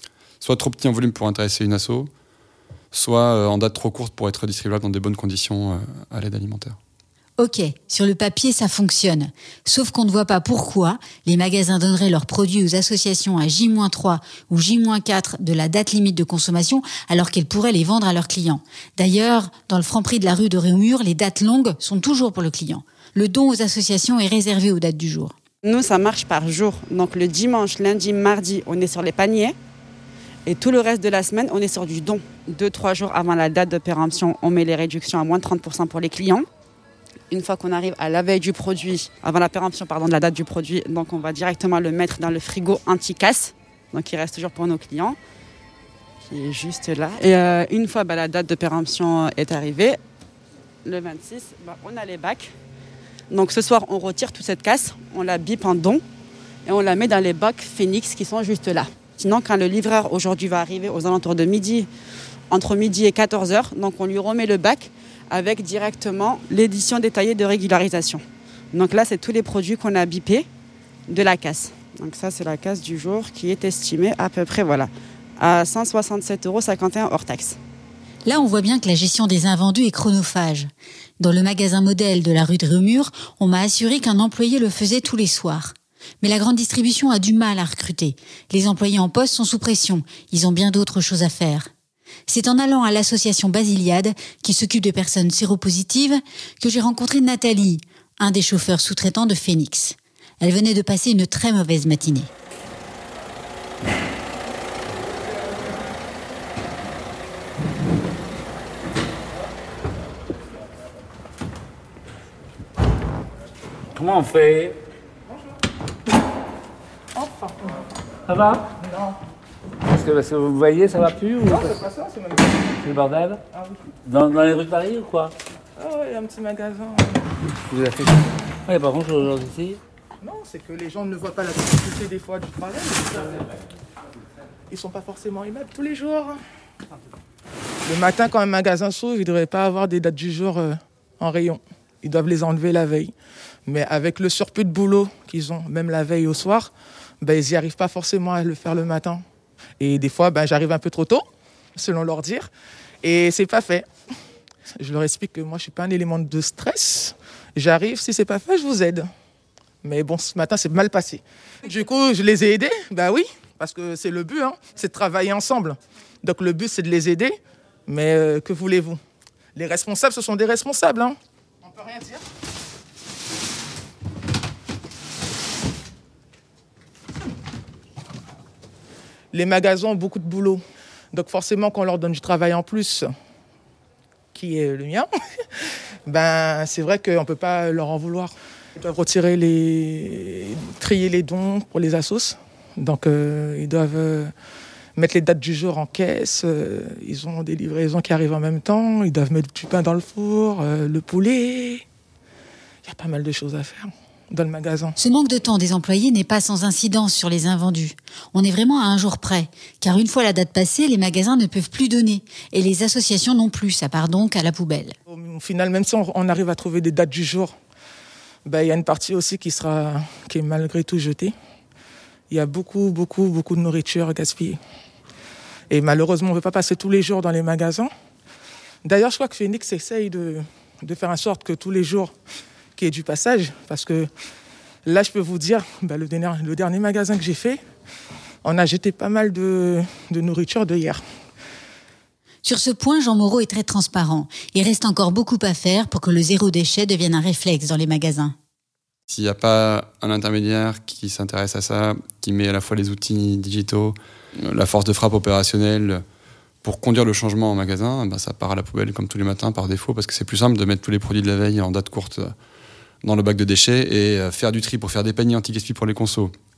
soit trop petits en volume pour intéresser une asso, soit euh, en date trop courte pour être distribuables dans des bonnes conditions à l'aide alimentaire. Ok, sur le papier, ça fonctionne. Sauf qu'on ne voit pas pourquoi les magasins donneraient leurs produits aux associations à J-3 ou J-4 de la date limite de consommation alors qu'elles pourraient les vendre à leurs clients. D'ailleurs, dans le franc prix de la rue de Réaumur, les dates longues sont toujours pour le client. Le don aux associations est réservé aux dates du jour. Nous, ça marche par jour. Donc le dimanche, lundi, mardi, on est sur les paniers. Et tout le reste de la semaine, on est sur du don. Deux, trois jours avant la date de péremption, on met les réductions à moins de 30% pour les clients. Une fois qu'on arrive à la veille du produit, avant la péremption pardon, de la date du produit, on va directement le mettre dans le frigo anti-casse. Donc reste toujours pour nos clients, qui est juste là. Et euh, une fois bah, la date de péremption est arrivée, le 26, bah, on a les bacs. Donc ce soir, on retire toute cette casse, on la bip en don et on la met dans les bacs Phoenix qui sont juste là. Sinon, quand le livreur aujourd'hui va arriver aux alentours de midi, entre midi et 14h, donc on lui remet le bac avec directement l'édition détaillée de régularisation. Donc là, c'est tous les produits qu'on a bipés de la casse. Donc ça, c'est la casse du jour qui est estimée à peu près voilà, à 167,51 euros hors taxe. Là, on voit bien que la gestion des invendus est chronophage. Dans le magasin modèle de la rue de Réaumur, on m'a assuré qu'un employé le faisait tous les soirs. Mais la grande distribution a du mal à recruter. Les employés en poste sont sous pression. Ils ont bien d'autres choses à faire. C'est en allant à l'association Basiliade, qui s'occupe des personnes séropositives, que j'ai rencontré Nathalie, un des chauffeurs sous-traitants de Phoenix. Elle venait de passer une très mauvaise matinée. Comment on fait? Enfin. Ça va? Non. Que, vous voyez, ça va plus ou... Non, c'est pas ça, c'est même C'est le bordel Ah oui. dans, dans les rues de Paris ou quoi Ah ouais, il y a un petit magasin. Vous avez fait ça Il n'y a pas grand-chose ici. Non, c'est que les gens ne voient pas la difficulté des fois du travail. Ils sont pas forcément aimables tous les jours. Le matin, quand un magasin s'ouvre, ils ne devraient pas avoir des dates du jour euh, en rayon. Ils doivent les enlever la veille. Mais avec le surplus de boulot qu'ils ont, même la veille au soir, ben, ils n'y arrivent pas forcément à le faire le matin. Et des fois, ben, j'arrive un peu trop tôt, selon leur dire, et c'est pas fait. Je leur explique que moi, je suis pas un élément de stress. J'arrive, si c'est pas fait, je vous aide. Mais bon, ce matin, c'est mal passé. Du coup, je les ai aidés, bah oui, parce que c'est le but, hein, c'est de travailler ensemble. Donc le but, c'est de les aider, mais euh, que voulez-vous? Les responsables, ce sont des responsables. Hein. On peut rien dire. Les magasins ont beaucoup de boulot. Donc forcément, quand on leur donne du travail en plus, qui est le mien, ben c'est vrai qu'on ne peut pas leur en vouloir. Ils doivent retirer les. trier les dons pour les assos. Donc euh, ils doivent euh, mettre les dates du jour en caisse. euh, ils ont des livraisons qui arrivent en même temps. Ils doivent mettre du pain dans le four, le poulet. Il y a pas mal de choses à faire dans le magasin. Ce manque de temps des employés n'est pas sans incidence sur les invendus. On est vraiment à un jour près, car une fois la date passée, les magasins ne peuvent plus donner, et les associations non plus, ça part donc à la poubelle. Au final, même si on, arrive à trouver des dates du jour, ben, il y a une partie aussi qui, sera, qui est malgré tout jetée. Il y a beaucoup, beaucoup, beaucoup de nourriture gaspillée. Et malheureusement, on ne peut pas passer tous les jours dans les magasins. D'ailleurs, je crois que Phoenix essaye de, de faire en sorte que tous les jours, ait du passage. Parce que là, je peux vous dire, ben, le, dernier, le dernier magasin que j'ai fait, on a jeté pas mal de, de nourriture de hier. Sur ce point, Jean Moreau est très transparent. Il reste encore beaucoup à faire pour que le zéro déchet devienne un réflexe dans les magasins. S'il n'y a pas un intermédiaire qui s'intéresse à ça, qui met à la fois les outils digitaux, la force de frappe opérationnelle pour conduire le changement en magasin, ben ça part à la poubelle comme tous les matins par défaut parce que c'est plus simple de mettre tous les produits de la veille en date courte euh, dans le bac de déchets et euh, faire du tri pour faire des paniers anti-gaspi pour les consos,